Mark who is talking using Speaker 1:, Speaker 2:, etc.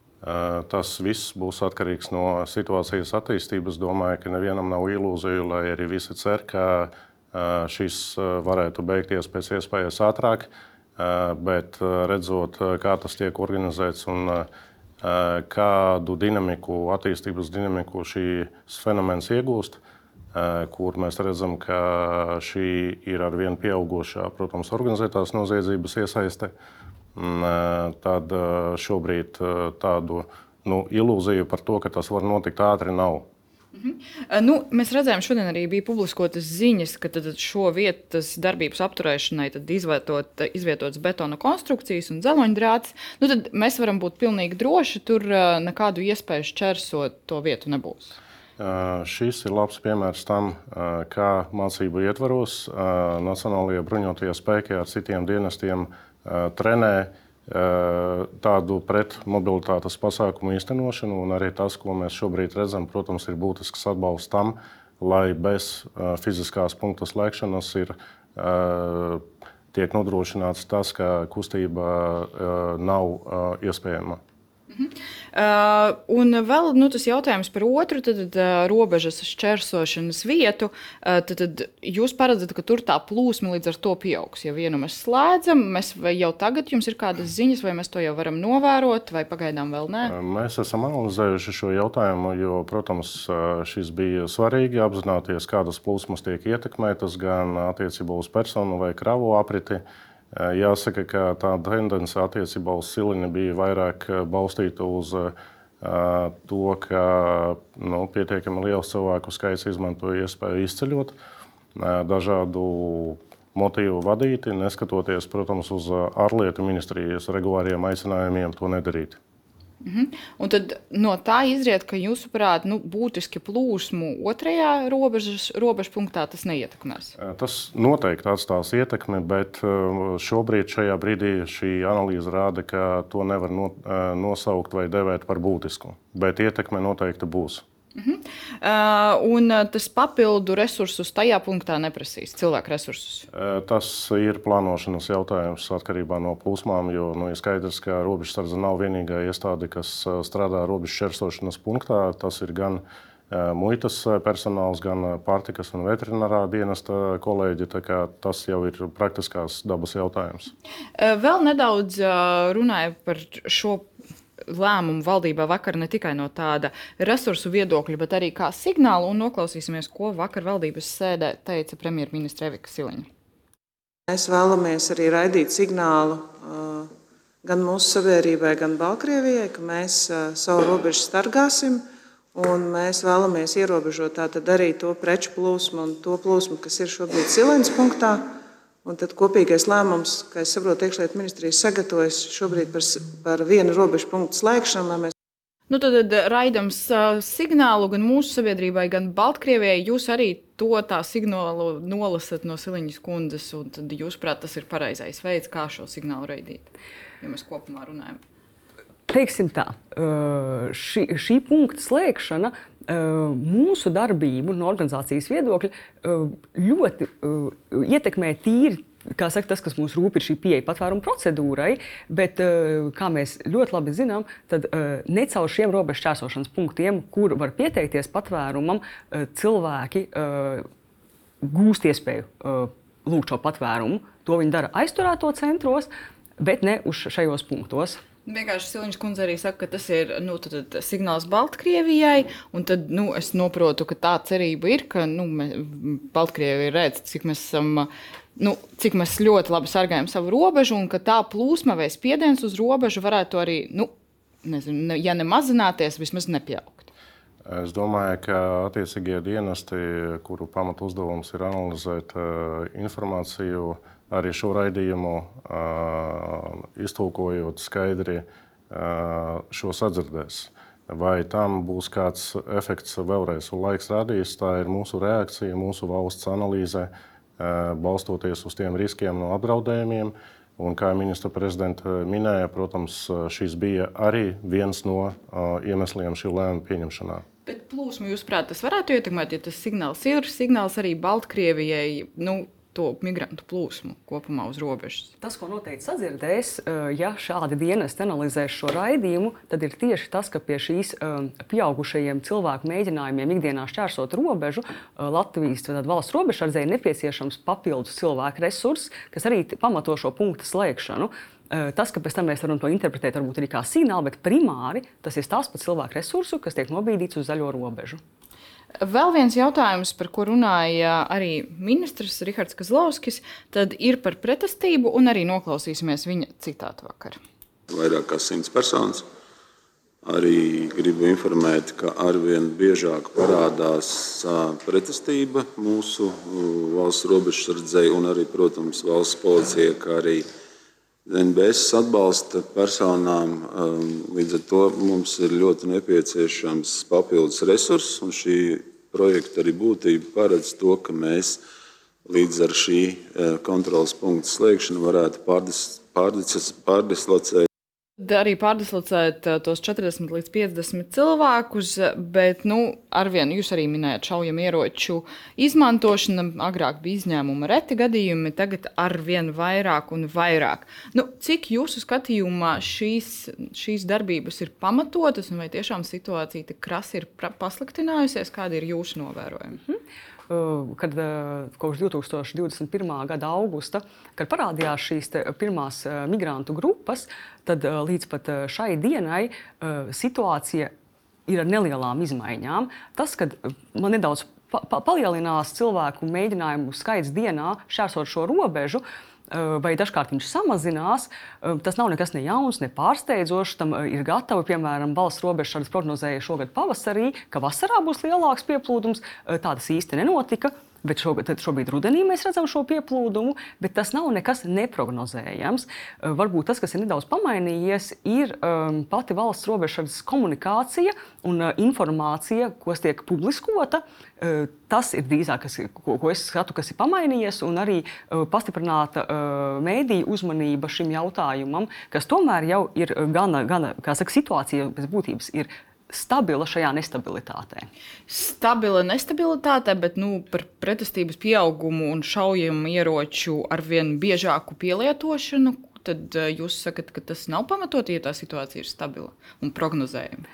Speaker 1: Tas viss būs atkarīgs no situācijas attīstības. Domāju, ka nevienam nav ilūzija, lai arī visi cer, ka šis varētu beigties pēc iespējas ātrāk. Bet redzot, kā tas tiek organizēts un kādu dinamiku, attīstības dinamiku šīs fenomens iegūst, kur mēs redzam, ka šī ir ar vien pieaugušā, protams, organizētās noziedzības iesaiste, tad šobrīd tādu nu, ilūziju par to, ka tas var notikt ātri, nav.
Speaker 2: Mhm. Nu, mēs redzējām, šodien arī bija publiskotas ziņas, ka šo vietas darbības apturēšanai izvietot, izvietotas betona konstrukcijas un dzeloņdrāts. Nu, tad mēs varam būt pilnīgi droši, tur nekādu iespēju šķērsot to vietu nebūs.
Speaker 1: Šis ir labs piemērs tam, kā mācību ietvaros Nacionālajie bruņotie spēki ar citiem dienestiem trenē tādu pretmobilitātes pasākumu īstenošanu. Arī tas, ko mēs šobrīd redzam, protams, ir būtisks atbalsts tam, lai bez fiziskās punktu slēgšanas ir, tiek nodrošināts tas, ka kustība nav iespējama.
Speaker 2: Mhm. Uh, un vēl nu, tas jautājums par otru tad, uh, robežas šķērsošanas vietu. Uh, tad, tad jūs paredzat, ka tur tā plūsma līdz ar to pieaugs. Ja vienu mēs slēdzam, mēs jau tagad jums ir kādas ziņas, vai mēs to jau varam novērot, vai pagaidām vēl nē?
Speaker 1: Uh, mēs esam analizējuši šo jautājumu, jo, protams, uh, šis bija svarīgi apzināties, kādas plūsmas tiek ietekmētas gan attiecībā uz personu vai kravu apriti. Uh, Jāsaka, ka tā tendence attiecībā uz siliņu bija vairāk balstīta uz to, ka nu, pietiekami liels cilvēku skaits izmantoja iespēju izceļot dažādu motīvu vadīti, neskatoties, protams, uz ārlietu ministrijas regulāriem aicinājumiem to nedarīt.
Speaker 2: Mhm. Un tad no tā izriet, ka jūsuprāt, nu, būtiski plūsmu otrajā robežas, robežas punktā tas neietekmēs.
Speaker 1: Tas noteikti atstās ietekmi, bet šobrīd, šajā brīdī, šī analīze rāda, ka to nevar nosaukt vai devēt par būtisku. Bet ietekme noteikti būs.
Speaker 2: Uh -huh. uh, un uh, tas papildu resursus tajā punktā neprasīs, cilvēku resursus.
Speaker 1: Uh, tas ir plānošanas jautājums atkarībā no plūsmām, jo nu, ir skaidrs, ka robežsardze nav vienīgā iestāde, kas uh, strādā robežu šķērsošanas punktā. Tas ir gan muitas personāls, gan pārtikas un veterinārā dienesta kolēģi. Tas jau ir praktiskās dabas jautājums.
Speaker 2: Vēl nedaudz runāju par šo lēmumu valdībā vakar ne tikai no tāda resursu viedokļa, bet arī kā signālu. Un noklausīsimies, ko vakar valdības sēdē teica premjerministra Evika Siliņa.
Speaker 3: Mēs vēlamies arī raidīt signālu gan mūsu sabiedrībai, gan Baltkrievijai, ka mēs savu robežu sargāsim. Un mēs vēlamies ierobežot arī to preču plūsmu un to plūsmu, kas ir šobrīd Silēnas punktā. Un tad kopīgais lēmums, kā es saprotu, iekšlietu ministrijas sagatavojas šobrīd par, par vienu robežu punktu slēgšanu. Mēs...
Speaker 2: Nu, tad, tad raidams uh, signālu gan mūsu sabiedrībai, gan Baltkrievijai. Jūs arī to tā signālu nolasat no Siliņas kundzes, un tad jūs prāt, tas ir pareizais veids, kā šo signālu raidīt, ja mēs kopumā runājam.
Speaker 4: Teiksim tā, šī, šī punkta slēgšana mūsu darbību no organizācijas viedokļa ļoti ietekmē tīri. Kā saka, tas, kas mums rūp, ir šī pieeja patvērumu procedūrai, bet, kā mēs ļoti labi zinām, tad ne caur šiem robežu šķērsošanas punktiem, kur var pieteikties patvērumam, cilvēki gūst iespēju lūgt šo patvērumu. To viņi dara aizturēto centros, bet ne uz šajos punktos.
Speaker 2: Vienkārši Siliņš kundze arī saka, ka tas ir nu, tad, tad, signāls Baltkrievijai. Tad nu, es saprotu, ka tā cerība ir, ka nu, Baltkrievija redz, cik mēs esam. Nu, cik mēs ļoti labi sargājam savu robežu, un ka tā plūsma vai spiediens uz robežu varētu arī, nu, nezinu, ja nemazināties, vismaz nepieaugt.
Speaker 1: Es domāju, ka attiecīgie dienesti, kuru pamatu uzdevums ir analizēt uh, informāciju, uh, arī šo raidījumu iztulkojot skaidri šo sadzirdēs. Vai tam būs kāds efekts vēlreiz, un laiks rādīs, tā ir mūsu reakcija, mūsu valsts analīze, balstoties uz tiem riskiem no apdraudējumiem. Un, kā ministra prezidenta minēja, protams, šis bija arī viens no iemesliem šī lēmuma pieņemšanā.
Speaker 2: Bet plūsmu, jūsuprāt, tas varētu ietekmēt, ja tas signāls ir signāls arī Baltkrievijai. Nu, to migrantu plūsmu kopumā uz robežas.
Speaker 4: Tas, ko noteikti sadzirdēs, eh, ja šādi dienesti analizēs šo raidījumu, tad ir tieši tas, ka pie šīs eh, pieaugušajiem cilvēku mēģinājumiem ikdienā šķērsot robežu eh, Latvijas valsts robežsardzei nepieciešams papildus cilvēku resurss, kas arī pamato šo punktu slēgšanu. Tas, ka pēc tam mēs varam to interpretēt, varbūt arī kā signālu, bet primāri tas ir stāsts par cilvēku resursu, kas tiek nobīdīts uz zaļo robežu.
Speaker 2: Vēl viens jautājums, par ko runāja arī ministrs Rihards Kazlovskis, tad ir par pretestību, un arī noklausīsimies viņa citātu vakar.
Speaker 5: Vairāk kā simts personas. Arī gribu informēt, ka arvien biežāk parādās pretestība mūsu valsts robežsardzei un arī, protams, valsts policijai, kā arī NBS atbalsta personām. Līdz ar to mums ir ļoti nepieciešams papildus resurss, šī projekta arī būtība paredz to, ka mēs līdz ar šī kontrolas punktu slēgšanu varētu pārdislocēt
Speaker 2: Arī pārdislocēt tos 40 līdz 50 cilvēkus, bet nu, arvien jūs arī minējāt šaujam ieroču izmantošanu. Agrāk bija izņēmuma reti gadījumi, tagad arvien vairāk un vairāk. Nu, cik jūsu skatījumā šīs, šīs darbības ir pamatotas un vai tiešām situācija tik krasi ir pasliktinājusies? Kādi ir jūsu novērojumi? Mm -hmm.
Speaker 4: Eh, kad eh, kopš 2021. gada augusta, kad parādījās šīs pirmās eh, migrantu grupas, tad līdz pat šai dienai situācija ir ar nelielām izmaiņām. Tas, ka man nedaudz pa palielinās cilvēku mēģinājumu skaits dienā šķērsot šo robežu, uh, vai dažkārt viņš samazinās. Tas nav nekas ne jauns, ne pārsteidzošs. Tam ir gatavi, piemēram, valsts robežsardas prognozēja šogad pavasarī, ka vasarā būs lielāks pieplūdums. Tā tas īsti nenotika. Bet šogad, šobrīd rudenī mēs redzam šo pieplūdumu, bet tas nav nekas neprognozējams. Varbūt tas, kas ir nedaudz pamainījies, ir um, pati valsts robežsardas komunikācija un uh, informācija, kas tiek publiskota. Uh, tas ir drīzāk, kas, ko, ko es skatu, kas ir pamainījies, un arī uh, pastiprināta uh, mēdīņu uzmanība šim jautājumam, kas tomēr jau ir gana, gana saka, situācija pēc būtības ir stabila šajā nestabilitātē?
Speaker 2: Stabila nestabilitāte, bet nu, par pretestības pieaugumu un šaujamu ieroču ar vien biežāku pielietošanu. Tad uh, jūs sakat, ka tas nav pamatot, ja tā situācija ir stabila un prognozējama.